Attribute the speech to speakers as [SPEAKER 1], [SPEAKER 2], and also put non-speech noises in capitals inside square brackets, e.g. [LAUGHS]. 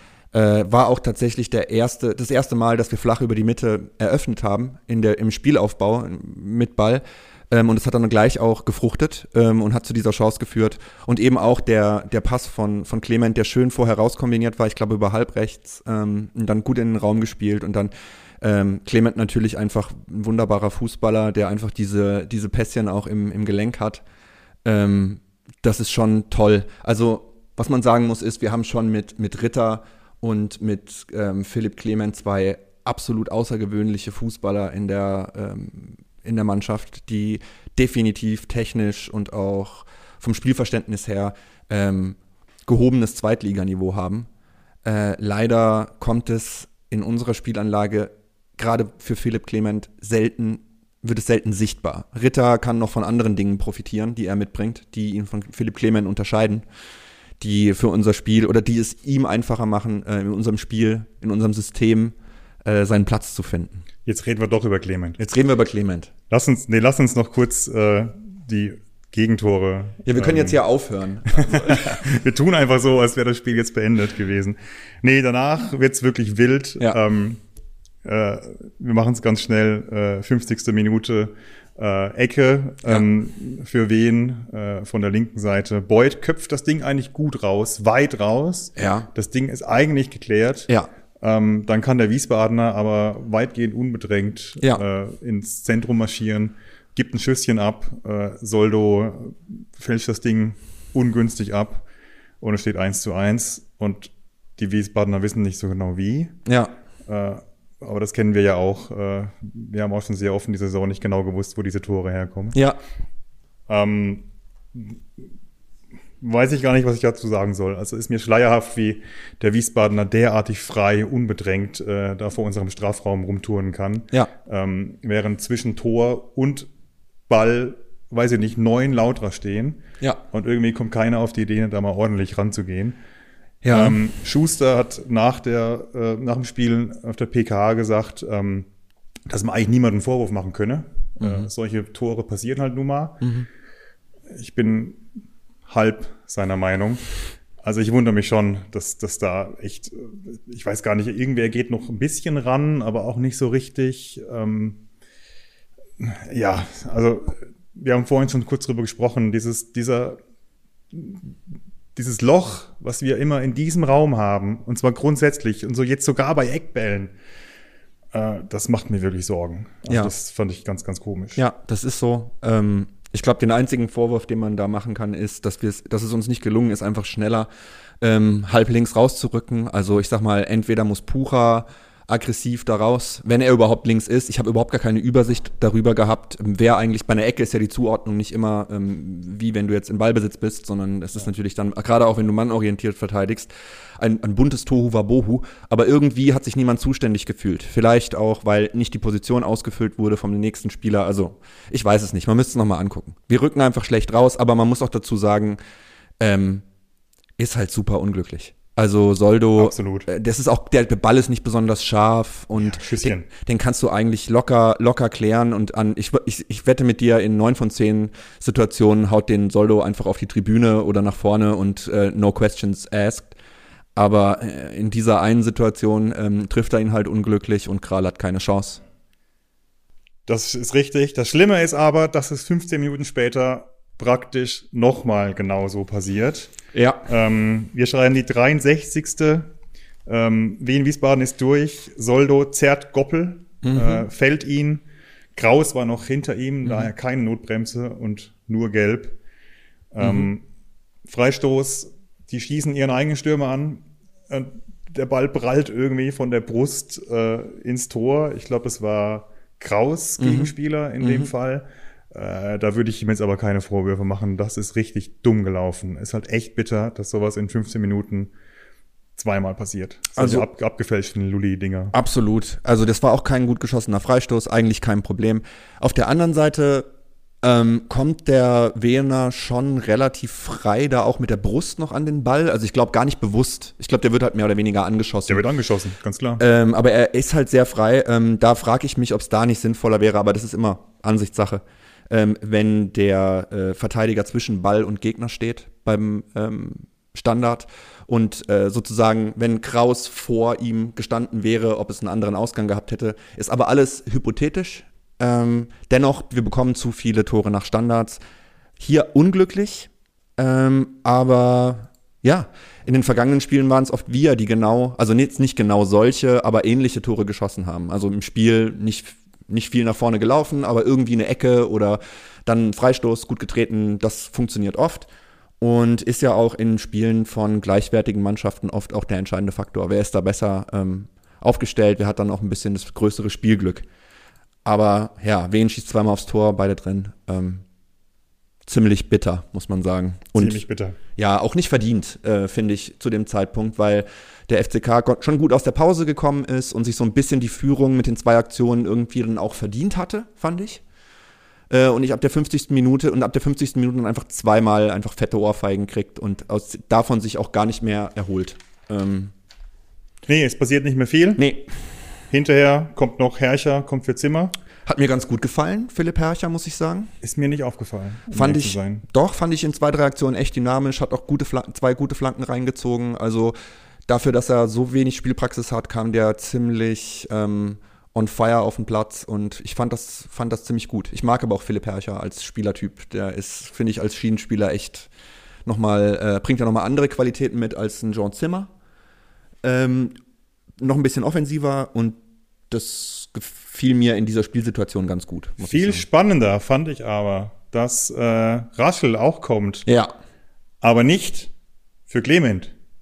[SPEAKER 1] Äh, war auch tatsächlich der erste, das erste Mal, dass wir flach über die Mitte eröffnet haben in der, im Spielaufbau mit Ball. Ähm, und es hat dann gleich auch gefruchtet ähm, und hat zu dieser Chance geführt. Und eben auch der, der Pass von, von Clement, der schön vorher rauskombiniert war, ich glaube über halb rechts, ähm, und dann gut in den Raum gespielt und dann ähm, Clement natürlich einfach ein wunderbarer Fußballer, der einfach diese, diese Pässchen auch im, im Gelenk hat. Ähm, das ist schon toll. Also, was man sagen muss, ist, wir haben schon mit, mit Ritter und mit ähm, Philipp Clement zwei absolut außergewöhnliche Fußballer in der, ähm, in der Mannschaft, die definitiv technisch und auch vom Spielverständnis her ähm, gehobenes Zweitliganiveau haben. Äh, leider kommt es in unserer Spielanlage gerade für Philipp Clement selten, wird es selten sichtbar. Ritter kann noch von anderen Dingen profitieren, die er mitbringt, die ihn von Philipp Clement unterscheiden die für unser Spiel oder die es ihm einfacher machen, äh, in unserem Spiel, in unserem System äh, seinen Platz zu finden.
[SPEAKER 2] Jetzt reden wir doch über Clement.
[SPEAKER 1] Jetzt reden wir über Clement.
[SPEAKER 2] Lass uns, nee, lass uns noch kurz äh, die Gegentore.
[SPEAKER 1] Ja, wir können ähm, jetzt hier aufhören. [LAUGHS]
[SPEAKER 2] wir tun einfach so, als wäre das Spiel jetzt beendet gewesen. Nee, danach wird's wirklich wild. Ja. Ähm, äh, wir machen es ganz schnell. Äh, 50. Minute äh, Ecke ähm, ja. für wen äh, von der linken Seite. Boyd köpft das Ding eigentlich gut raus, weit raus.
[SPEAKER 1] Ja.
[SPEAKER 2] Das Ding ist eigentlich geklärt.
[SPEAKER 1] Ja.
[SPEAKER 2] Ähm, dann kann der Wiesbadener aber weitgehend unbedrängt ja. äh, ins Zentrum marschieren, gibt ein Schüsschen ab, äh, Soldo fälscht das Ding ungünstig ab und es steht eins zu eins und die Wiesbadener wissen nicht so genau wie.
[SPEAKER 1] Ja.
[SPEAKER 2] Äh, aber das kennen wir ja auch. Äh, wir haben auch schon sehr offen die Saison nicht genau gewusst, wo diese Tore herkommen.
[SPEAKER 1] Ja.
[SPEAKER 2] Ähm, weiß ich gar nicht, was ich dazu sagen soll. Also ist mir schleierhaft, wie der Wiesbadener derartig frei, unbedrängt äh, da vor unserem Strafraum rumtouren kann.
[SPEAKER 1] Ja.
[SPEAKER 2] Ähm, während zwischen Tor und Ball, weiß ich nicht, neun Lauter stehen.
[SPEAKER 1] Ja.
[SPEAKER 2] Und irgendwie kommt keiner auf die Idee, da mal ordentlich ranzugehen.
[SPEAKER 1] Ja.
[SPEAKER 2] Ähm, Schuster hat nach, der, äh, nach dem Spiel auf der PK gesagt, ähm, dass man eigentlich niemanden Vorwurf machen könne. Äh, mhm. Äh, solche Tore passieren halt nun mal. Mhm. Ich bin halb seiner Meinung. Also ich wundere mich schon, dass, dass da echt, ich weiß gar nicht, irgendwer geht noch ein bisschen ran, aber auch nicht so richtig. Ähm, ja, also wir haben vorhin schon kurz drüber gesprochen, dieses, dieser dieses Loch, was wir immer in diesem Raum haben, und zwar grundsätzlich, und so jetzt sogar bei Eckbällen, äh, das macht mir wirklich Sorgen. Also
[SPEAKER 1] ja.
[SPEAKER 2] Das fand ich ganz, ganz komisch.
[SPEAKER 1] Ja, das ist so. Ähm, ich glaube, den einzigen Vorwurf, den man da machen kann, ist, dass, dass es uns nicht gelungen ist, einfach schneller ähm, halb links rauszurücken. Also ich sag mal, entweder muss Pucha aggressiv daraus, wenn er überhaupt links ist. Ich habe überhaupt gar keine Übersicht darüber gehabt, wer eigentlich bei einer Ecke ist ja die Zuordnung nicht immer ähm, wie wenn du jetzt in Ballbesitz bist, sondern es ist natürlich dann, gerade auch wenn du mannorientiert verteidigst, ein, ein buntes Tohu Wabohu. Aber irgendwie hat sich niemand zuständig gefühlt. Vielleicht auch, weil nicht die Position ausgefüllt wurde vom nächsten Spieler. Also ich weiß es nicht, man müsste es nochmal angucken. Wir rücken einfach schlecht raus, aber man muss auch dazu sagen, ähm, ist halt super unglücklich. Also Soldo,
[SPEAKER 2] Absolut.
[SPEAKER 1] Äh, das ist auch, der Ball ist nicht besonders scharf und
[SPEAKER 2] ja,
[SPEAKER 1] den, den, kannst du eigentlich locker, locker klären und an, ich, ich, ich wette mit dir, in neun von zehn Situationen haut den Soldo einfach auf die Tribüne oder nach vorne und äh, no questions asked. Aber äh, in dieser einen Situation ähm, trifft er ihn halt unglücklich und Kral hat keine Chance.
[SPEAKER 2] Das ist richtig. Das Schlimme ist aber, dass es 15 Minuten später praktisch nochmal genauso passiert.
[SPEAKER 1] Ja.
[SPEAKER 2] Ähm, wir schreiben die 63. Ähm, Wien Wiesbaden ist durch. Soldo zerrt Goppel, mhm. äh, fällt ihn. Kraus war noch hinter ihm, mhm. daher keine Notbremse und nur gelb. Ähm, mhm. Freistoß, die schießen ihren eigenen Stürmer an. Äh, der Ball prallt irgendwie von der Brust äh, ins Tor. Ich glaube, es war Kraus, mhm. Gegenspieler in dem mhm. Fall. Äh, da würde ich ihm jetzt aber keine Vorwürfe machen. Das ist richtig dumm gelaufen. Ist halt echt bitter, dass sowas in 15 Minuten zweimal passiert.
[SPEAKER 1] Also
[SPEAKER 2] ab, abgefälschten Lulli-Dinger.
[SPEAKER 1] Absolut. Also das war auch kein gut geschossener Freistoß, eigentlich kein Problem. Auf der anderen Seite ähm, kommt der Wehner schon relativ frei da auch mit der Brust noch an den Ball. Also ich glaube gar nicht bewusst. Ich glaube, der wird halt mehr oder weniger angeschossen.
[SPEAKER 2] Der wird angeschossen, ganz klar.
[SPEAKER 1] Ähm, aber er ist halt sehr frei. Ähm, da frage ich mich, ob es da nicht sinnvoller wäre, aber das ist immer Ansichtssache ähm, wenn der äh, Verteidiger zwischen Ball und Gegner steht beim, ähm, Standard. Und äh, sozusagen, wenn Kraus vor ihm gestanden wäre, ob es einen anderen Ausgang gehabt hätte, ist aber alles hypothetisch. Ähm, dennoch, wir bekommen zu viele Tore nach Standards. Hier unglücklich, ähm, aber ja, in den vergangenen Spielen waren es oft wir, die genau, also jetzt nicht genau solche, aber ähnliche Tore geschossen haben. Also im Spiel nicht, nicht viel nach vorne gelaufen, aber irgendwie eine Ecke oder dann Freistoß gut getreten, das funktioniert oft und ist ja auch in Spielen von gleichwertigen Mannschaften oft auch der entscheidende Faktor. Wer ist da besser ähm, aufgestellt? Wer hat dann auch ein bisschen das größere Spielglück? Aber ja, wen schießt zweimal aufs Tor, beide drin. Ähm, ziemlich bitter, muss man sagen.
[SPEAKER 2] Und ziemlich bitter.
[SPEAKER 1] Ja, auch nicht verdient, äh, finde ich, zu dem Zeitpunkt, weil der FCK schon gut aus der Pause gekommen ist und sich so ein bisschen die Führung mit den zwei Aktionen irgendwie dann auch verdient hatte, fand ich äh, und ich ab der 50. Minute und ab der 50. Minute dann einfach zweimal einfach fette Ohrfeigen kriegt und aus, davon sich auch gar nicht mehr erholt. Ähm,
[SPEAKER 2] nee, es passiert nicht mehr viel.
[SPEAKER 1] Nee.
[SPEAKER 2] Hinterher kommt noch Herrscher, kommt für Zimmer.
[SPEAKER 1] Hat mir ganz gut gefallen, Philipp Herrscher, muss ich sagen.
[SPEAKER 2] Ist mir nicht aufgefallen.
[SPEAKER 1] Um fand ich, doch, fand ich in zwei, drei Aktionen echt dynamisch, hat auch gute Flanken, zwei gute Flanken reingezogen. Also dafür, dass er so wenig Spielpraxis hat, kam der ziemlich ähm, on fire auf dem Platz und ich fand das, fand das ziemlich gut. Ich mag aber auch Philipp Herrscher als Spielertyp. Der ist, finde ich, als Schienenspieler echt nochmal, äh, bringt ja nochmal andere Qualitäten mit als ein John Zimmer. Ähm, noch ein bisschen offensiver und das gefiel mir in dieser Spielsituation ganz gut.
[SPEAKER 2] Viel spannender fand ich aber, dass äh, Raschel auch kommt.
[SPEAKER 1] Ja.
[SPEAKER 2] Aber nicht für Clement.